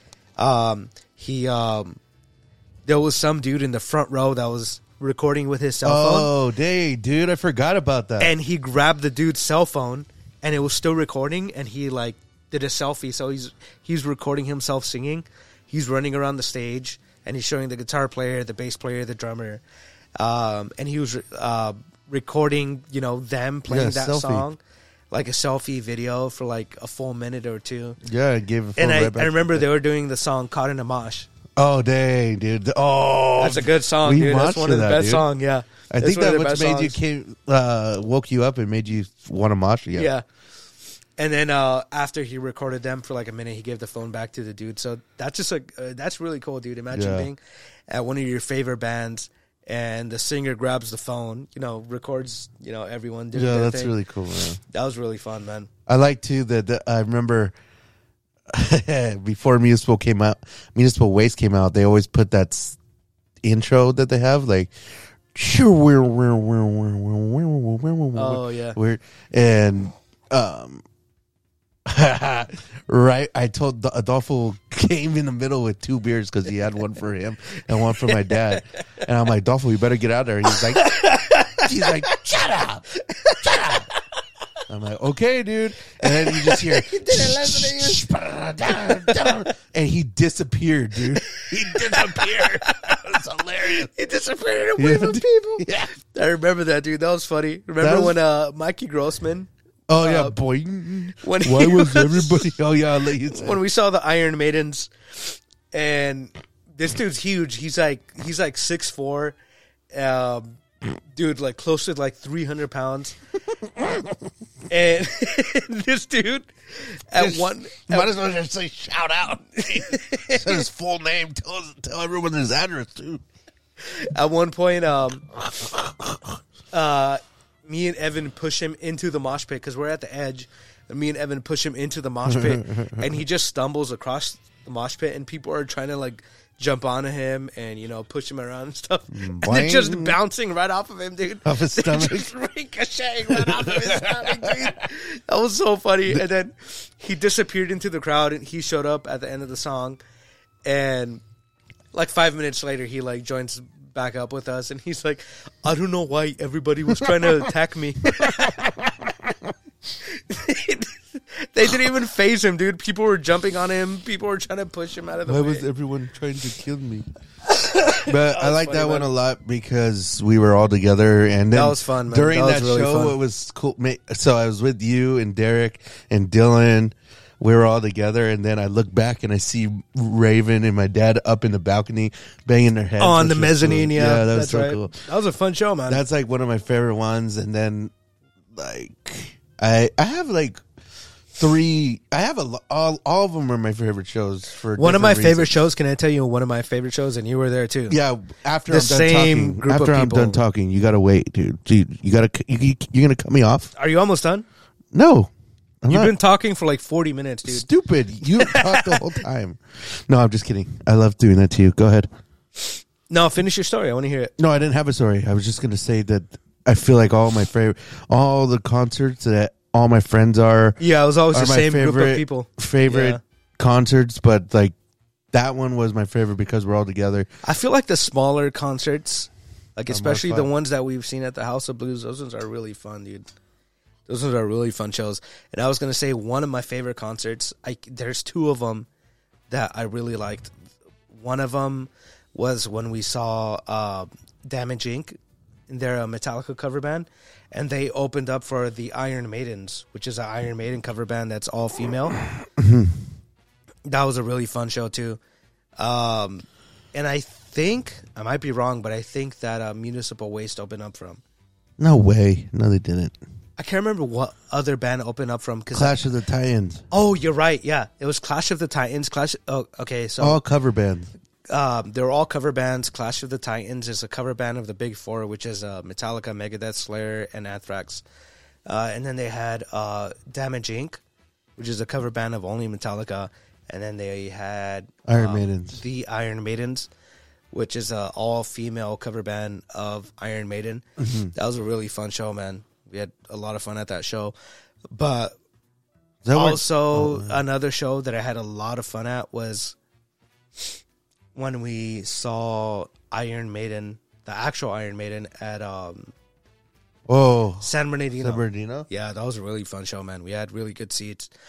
Um, he um, there was some dude in the front row that was recording with his cell phone oh, dang, dude, I forgot about that. and he grabbed the dude's cell phone and it was still recording and he like did a selfie so he's he's recording himself singing he's running around the stage and he's showing the guitar player the bass player the drummer um, and he was uh, recording you know them playing a that selfie. song like a selfie video for like a full minute or two yeah, it gave. a full and I, right back I to remember that. they were doing the song caught in a mosh Oh, dang, dude. Oh, that's a good song we dude that's moshed one to of the that, best dude. song yeah I That's think one that of the which best made you songs. came, uh, woke you up and made you want to mosh again. Yeah. And then uh, after he recorded them for like a minute, he gave the phone back to the dude. So that's just like uh, that's really cool, dude. Imagine Yeah. being at one of your favorite bands and the singer grabs the phone, you know, records, you know, everyone doing yeah, their that's thing. really cool. Man. that was really fun, man. I like too that that I remember before municipal came out, municipal waste came out. They always put that s- intro that they have, like sure, we're we're we're we're we're we're we're we're we're Oh, yeah. we're and um. right, I told D- Adolfo came in the middle with two beers because he had one for him and one for my dad, and I'm like, Adolfo, you better get out there. He's like, he's like, shut up, shut up. I'm like, okay, dude. And then you just hear, and he disappeared, dude. He disappeared. It's hilarious. He disappeared away from people. Yeah. I remember that, dude. That was funny. Remember That was- when uh, Mikey Grossman Oh yeah, Uh, boy. when Why he was was- everybody? Oh yeah, like you said. when we saw the Iron Maidens, and this dude's huge. He's like he's like six four, um, dude, like close to like three hundred pounds. and this dude at one Might as well just say shout out. Said his full name. Tell us- tell everyone his address too. at one point, um, uh, me and Evan push him into the mosh pit because we're at the edge. And me and Evan push him into the mosh pit, and he just stumbles across the mosh pit, and people are trying to like jump onto him and you know push him around and stuff, and they're just Boing. bouncing right off of him, dude. Off his They're stomach. just ricocheting right off of his stomach, dude. That was so funny. And then he disappeared into the crowd, and he showed up at the end of the song, and like five minutes later, he like joins back up with us, and he's like, "I don't know why everybody was trying to attack me." they didn't even phase him, dude. People were jumping on him. People were trying to push him out of the Why way. was everyone trying to kill me? But I like funny, that man. one a lot because we were all together, and then That was fun, man. During That was that, really show, fun. it was cool. ma- So I was with you and Derek and Dylan. We were all together, and then I look back and I see Raven and my dad up in the balcony banging their heads on the which was cool. mezzanine, yeah, that was that's so right. cool. That was a fun show, man. That's like one of my favorite ones. And then, like, I I have like three. I have a lo- all all of them are my favorite shows. For one of my different reasons. favorite shows. Can I tell you one of my favorite shows? And you were there too. Yeah, after The I'm done same talking, group of after I'm people. done talking, you gotta wait, dude. Dude, you gotta you, you, you're gonna cut me off? Are you almost done? No, I'm You've not been talking for like forty minutes, dude. stupid. You talked the whole time. No, I'm just kidding. I love doing that to you. Go ahead. No, finish your story. I want to hear it. No, I didn't have a story. I was just gonna say that I feel like all my favorite, all the concerts that all my friends are Yeah, it was always are the my same favorite group of people. favorite Yeah. concerts, but like that one was my favorite because we're all together. I feel like the smaller concerts, like more especially the fun. ones that we've seen at the House of Blues, those ones are really fun, dude. Those ones are really fun shows. And I was gonna say one of my favorite concerts. I there's two of them that I really liked. One of them was when we saw uh, Damage Inc. They're a Metallica cover band, and they opened up for the Iron Maidens, which is an Iron Maiden cover band that's all female. that was a really fun show too. Um, and I think I might be wrong, but I think that uh, Municipal Waste opened up from. No way. No, they didn't. I can't remember what other band opened up from. Cause Clash of the Titans. oh, you're right. Yeah, it was Clash of the Titans. Clash. Oh, okay. So All cover bands. um, they're all cover bands. Clash of the Titans is a cover band of the Big Four, which is uh, Metallica, Megadeth, Slayer, and Anthrax. Uh, and then they had uh, Damage Inc., which is a cover band of only Metallica. And then they had Iron um, Maidens. the Iron Maidens, which is a all female cover band of Iron Maiden. That was a really fun show, man. We had a lot of fun at that show. But Is that what- also, another show that I had a lot of fun at was when we saw Iron Maiden, the actual Iron Maiden at um, oh, San Bernardino. San Bernardino? Yeah, that was a really fun show, man. We had really good seats.